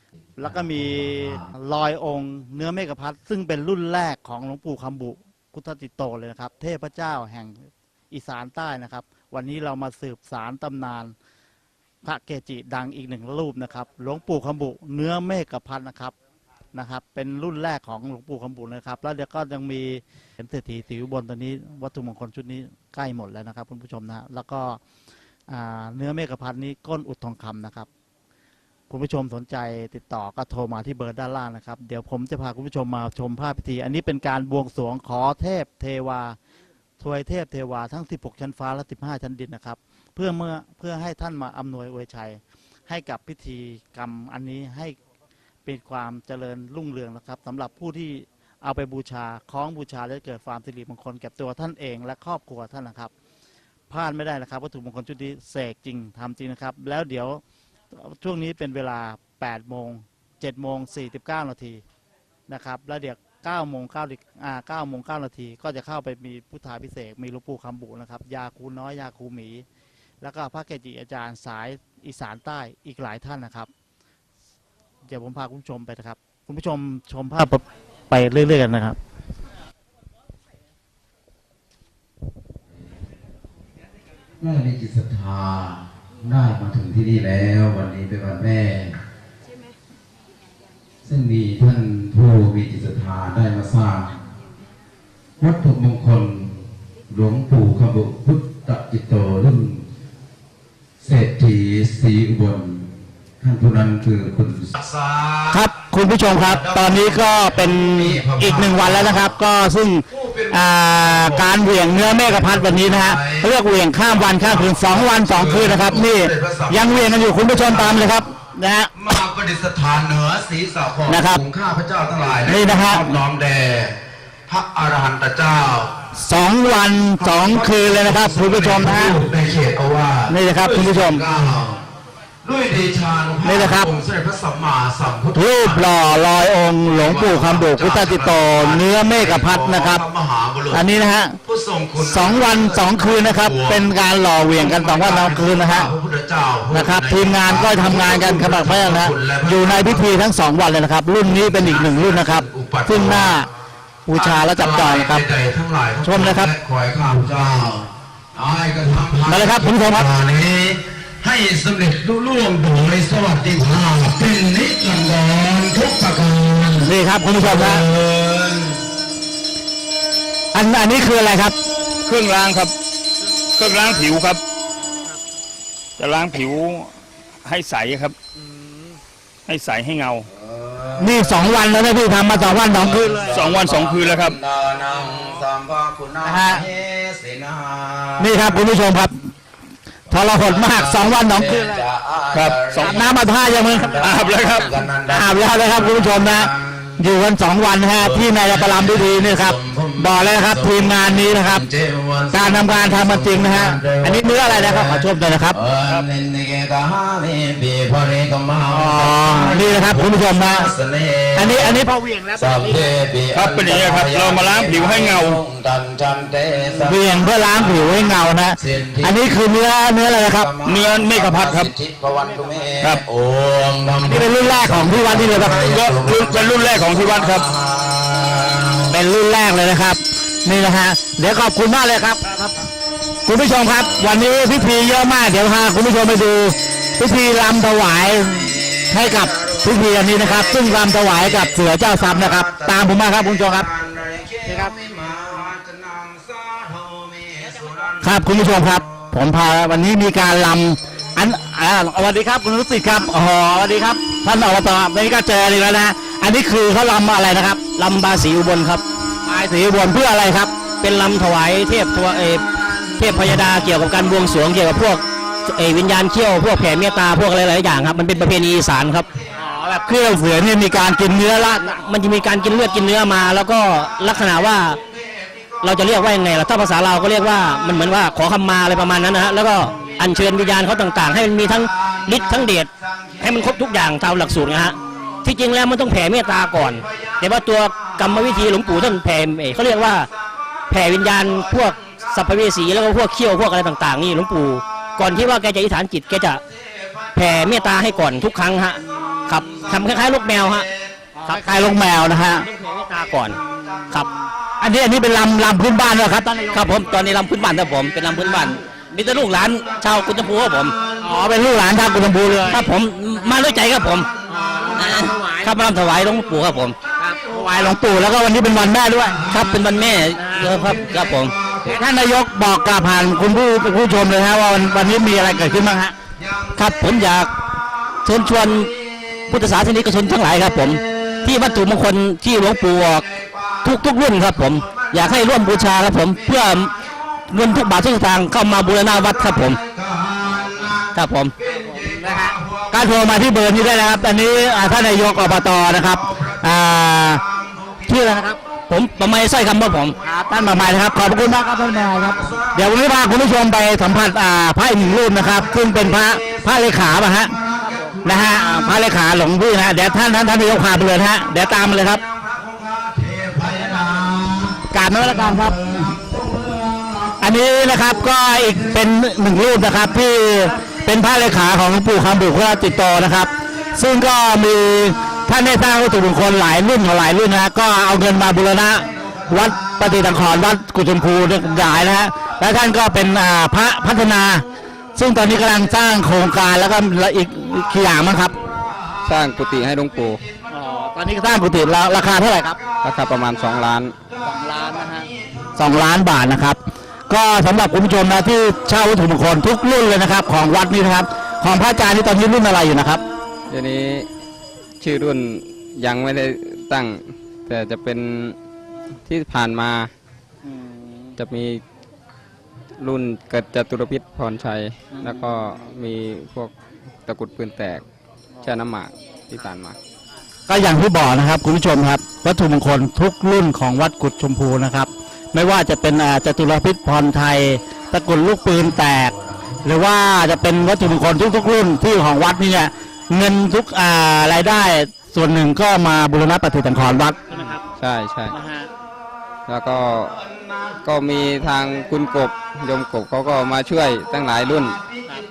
แล้วก็มีรอยองค์เนื้อเมฆพัทซึ่งเป็นรุ่นแรกของหลวงปู่คำบุคุทติโตเลยนะครับ เทพเจ้าแห่งอีสานใต้นะครับ วันนี้เรามาสืบสารตำนาน พระเกจิดังอีกหนึ่งรูปนะครับ หลวงปู่คำบุเนื้อเมฆพัทนะครับนะครับ เป็นรุ่นแรกของหลวงปู่คำบุนะครับ แล้วเดี๋ยวก็ยังมีเห็นเศรษฐีสิวบนตัวนี้ วัตถุมงคลชุดนี้ใกล้หมดแล้วนะครับคุณผู้ชมนะฮะแล้วก็อ่าเนื้อเมฆพัทนี้ก้นอุดทองคำนะครับ คุณผู้ชมสนใจติดต่อก็โทรมาที่เบอร์ด้านล่างนะครับ เดี๋ยวผมจะพาคุณผู้ชมมาชมภาพพิธี อันนี้เป็นการบวงสรวงขอเทพเทวาทวยเทพเทวาทั้ง 16 ชั้นฟ้าและ 15 ชั้นดินนะครับ เพื่อเมื่อเพื่อให้ท่านมาอำนวยอวยชัย ให้กับพิธีกรรมอันนี้ให้เป็นความเจริญรุ่งเรืองนะครับสำหรับผู้ที่เอาไปบูชาคล้องบูชาและเกิดความสิริมงคลแก่ตัวท่านเองและครอบครัวท่านนะครับพลาดไม่ได้นะครับวัตถุมงคลชุดนี้เสกจริงทำจริงนะครับ แล้วเดี๋ยว ช่วงนี้เป็นเวลา 8 โมง 7 โมง 49 นาทีนะครับแล้วเดี๋ยว9โมง9อ่า9โมง9นาทีก็จะเข้าไปมีพุทธาพิเศษมีหลวงปู่คำบุนะครับ ยาคูน้อยยาคูหมี แล้วก็พระเกจิอาจารย์สายอีสานใต้อีกหลายท่านนะครับ เดี๋ยวผมพาคุณผู้ชมไปนะครับ คุณผู้ชมชมภาพไปเรื่อยๆกันนะครับเมื่อมีจิตศรัทธา ได้มาถึงที่นี่แล้ว วันนี้เป็นวันแม่ ซึ่งมีท่านผู้มีจิตศรัทธาได้มาสร้างวัตถุมงคลหลวงปู่ขบุพุทธจิตโตรุ่นเศรษฐีศรีอุบลท่านผู้นั้นคือคุณครับ คุณผู้ชมครับ ตอนนี้ก็เป็นอีกหนึ่งวันแล้วนะครับ ก็ซึ่งอ่า การเหวี่ยงเนื้อเมฆพัดวันนี้นะฮะเรียกเหวี่ยงข้ามวันข้ามคืนสองวันสองคืนนะครับ นี่ยังเหวี่ยงกันอยู่คุณผู้ชมตามเลยครับนะฮะมาประดิษฐานเหนือศีรษะของนะครับของข้าพเจ้าทั้งหลายนี่นะฮะขอบน้อมแด่พระอรหันตเจ้าสองวันสองคืนเลยนะครับคุณผู้ชมนะฮะในเขตอาวาสนี่นะครับคุณผู้ชม ด้วยเดชานุภาพนี่นะครับองค์สมเด็จพระสัมมาสัมพุทธรูปหล่อลอยองค์หลวงปู่คำบุพุทธติโต เนื้อเมฆพัดนะครับมหาบุรุษอันนี้นะฮะผู้ทรงคุณสองวันสองคืนนะครับ เป็นการหล่อเหวี่ยงกันสองวันสองคืนนะฮะ พระพุทธเจ้าผู้นะครับทีมงานก็ทำงานกันขมักแม่นะอยู่ในพิธีทั้งสองวันเลยนะครับ รุ่นนี้เป็นอีกหนึ่งรุ่นนะครับ ซึ่งหน้าบูชาและจับจองนะครับ ใดๆทั้งหลายชมนะครับและขอให้ข้าพเจ้าได้กระทำมาเลยครับคุณผู้ชมครับ นี้ ให้สำเร็จรุ่ล่วงโดยสวัสดิภาพเป็นนิรันดรทุกประการนี่ครับคุณผู้ชมนะเอิญอันอันนี้คืออะไรครับ เครื่องล้างครับ เครื่องล้างผิวครับ จะล้างผิวให้ใสครับ ให้ใสให้เงา นี่สองวันแล้วนะพี่ทำมาสองวันสองคืนเลยสองวันสองคืนแล้วครับดานังสัมภาคุณานะฮะเฮสินานี่ครับคุณผู้ชมครับ ทรหดมากสองวันสองคืนเลยครับสองอาบน้ำมาท่ายังมึงอาบแล้วครับอาบแล้วนะครับคุณผู้ชมนะ อยู่กันสองวันนะฮะที่ในประลำพิธีนี่ครับบอกเลยนะครับทีมงานนี้นะครับ การทำงานทำมาจริงนะฮะอันนี้เนื้ออะไรนะครับขอชมหน่อยนะครับครับอ๋อนี่นะครับคุณผู้ชมนะอันนี้อันนี้พอเหวี่ยงแล้วครับเป็นอย่างนี้ครับเรามาล้างผิวให้เงาเหวี่ยงเพื่อล้างผิวให้เงานะ อันนี้คือเนื้อเนื้ออะไรนะครับ เนื้อเมฆพัดครับครับโอ้มนี่เป็นรุ่นแรกของที่วัดนี่เลยครับก็รุ่นเป็นรุ่นแรกของที่วัดครับ เป็นรุ่นแรกเลยนะครับ นี่นะฮะเดี๋ยวขอบคุณมากเลยครับ คุณผู้ชมครับ วันนี้พิธีเยอะมากเดี๋ยวพาคุณผู้ชมไปดูพิธีรำถวายให้กับพิธีอันนี้นะครับ ซึ่งรำถวายกับเสือเจ้าซ้ำนะครับ ตามผมมาครับคุณผู้ชมครับครับ ครับคุณผู้ชมครับ ผมพาวันนี้มีการลำอันอ่าสวัสดีครับคุณรุสิทธิ์ครับอ๋อสวัสดีครับท่านอบตวันนี้ก็เจออีกแล้วนะ อันนี้คือเขาลำอะไรนะครับลำบาสีอุบลครับบายสีอุบลเพื่ออะไรครับ เป็นลำถวายเทพทวเออเทพพยดาเกี่ยวกับการบวงสรวงเกี่ยวกับพวกเออวิญญาณเขี้ยว พวกแผ่เมตตาพวกอะไรหลายๆอย่างครับ มันเป็นประเพณีอีสานครับอ๋อแบบเครื่องเสือนี่มีการกินเนื้อละมันจะมีการกินเลือดกินเนื้อมา แล้วก็ลักษณะว่าเราจะเรียกว่ายังไงล่ะถ้าภาษาเราก็เรียกว่ามันเหมือนว่าขอคำมาอะไรประมาณนั้นนะฮะแล้วก็อัญเชิญวิญญาณเขาต่างๆ ให้มันมีทั้งฤทธิ์ทั้งเดชให้มันครบทุกอย่างตามหลักสูตรนะฮะ ที่จริงแล้วมันต้องแผ่เมตตาก่อน แต่ว่าตัวกรรมวิธีหลวงปู่ท่านแผ่เอ่อเขาเรียกว่าแผ่วิญญาณพวกสัพเพเวสีแล้วก็พวกเขี้ยวพวกอะไรต่าง ๆ นี่หลวงปู่ก่อนที่ว่าแกจะอธิษฐานจิตแกจะแผ่เมตตาให้ก่อนทุกครั้งฮะครับทำคล้ายๆลูกแมวฮะคล้ายๆลงแมวนะฮะต้องแผ่เมตตาก่อนครับ อันนี้อันนี้เป็นลำลำพื้นบ้านด้วยครับท่านนายกครับผมตอนนี้ลำพื้นบ้านครับผมเป็นลำพื้นบ้าน มีแต่ลูกหลานชาวกุญจพูครับผมอ๋อเป็นลูกหลานชาวกุฎบูเลยครับผมมาด้วยใจครับผม ครับมาลำถวายหลวงปู่ครับผมถวายหลวงปู่แล้วก็วันนี้เป็นวันแม่ด้วย ครับเป็นวันแม่ครับครับผม ท่านนายกบอกกล่าวผ่านคุณผู้ผู้ชมเลยฮะว่าวันวันนี้มีอะไรเกิดขึ้นบ้างฮะครับผมอยากเชิญชวนพุทธศาสนิกชนทั้งหลายครับ ผม ที่วัตถุมงคลที่หลวงปู่ออกทุกทุกรุ่นครับ ผม อยากให้ร่วมบูชาครับ ผมเพื่อเงินทุกบาททุกสตางค์เข้ามาบูรณาวัดครับผม ครับผม การโทรมาที่เบอร์นี้ได้นะครับ อันนี้อ่าท่านนายกอบตนะครับอ่าชื่ออะไรนะครับ ผมประมาณสร้อยคำว่าผมครับท่านมาใหม่นะครับ ขอบพระคุณมากครับท่านนายครับ เดี๋ยววันนี้พาคุณผู้ชมไปสัมผัสอ่าพระอีกหนึ่งรูปนะครับ ซึ่งเป็นพระพระเลขาป่ะฮะ นะฮะอ่าพระเลขาหลวงพี่นะฮะ เดี๋ยวท่านท่านท่านนายกพาไปเลยนะฮะ เดี๋ยวตามมาเลยครับ กรารนวัตกรรมครับ อันนี้นะครับก็อีกเป็นหนึ่งรูปนะครับที่ เป็นพระเลขาของหลวงปู่คำบุพระติดต่อนะครับ ซึ่งก็มีท่านได้สร้างวัตถุมงคลหลายรุ่นหลายรุ่นนะฮะก็เอาเงินมาบูรณะวัดปฏิสังขรณ์วัดกุฎชมพูหลายนะฮะและท่านก็เป็นอ่าพระพัฒนา ซึ่งตอนนี้กำลังสร้างโครงการแล้วก็อีกอีกกี่อย่างมั้งครับ สร้างกุฏิให้หลวงปู่ตอนนี้ก็สร้างกุฏิแล้วราคาเท่าไหร่ครับราคาประมาณ 2 ล้านสองล้านบาทนะครับ ก็สำหรับคุณผู้ชมนะที่เช่าวัตถุมงคลทุกรุ่นเลยนะครับ ของวัดนี้นะครับ ของพระอาจารย์นี่ตอนนี้รุ่นอะไรอยู่นะครับเดี๋ยวนี้ชื่อรุ่นยังไม่ได้ตั้ง แต่จะเป็นที่ผ่านมาจะมีรุ่นเกิดจตุรพิษพรชัย แล้วก็มีพวกตะกรุดปืนแตกแช่น้ำหมากที่ผ่านมาก็อย่างที่บอกนะครับคุณผู้ชมครับ วัตถุมงคลทุกรุ่นของวัดกุดชมพูนะครับ ไม่ว่าจะเป็นอ่าจตุรพิษพรไทยตะกรุดลูกปืนแตก หรือว่าจะเป็นวัตถุมงคลทุกๆรุ่นที่ของวัดนี่เนี่ยเงินทุกอ่ารายได้ส่วนหนึ่งก็มาบูรณะปฏิสังขรณ์วัดใช่ใช่แล้วก็ก็มีทางคุณกบโยมกบเขาก็มาช่วยตั้งหลายรุ่น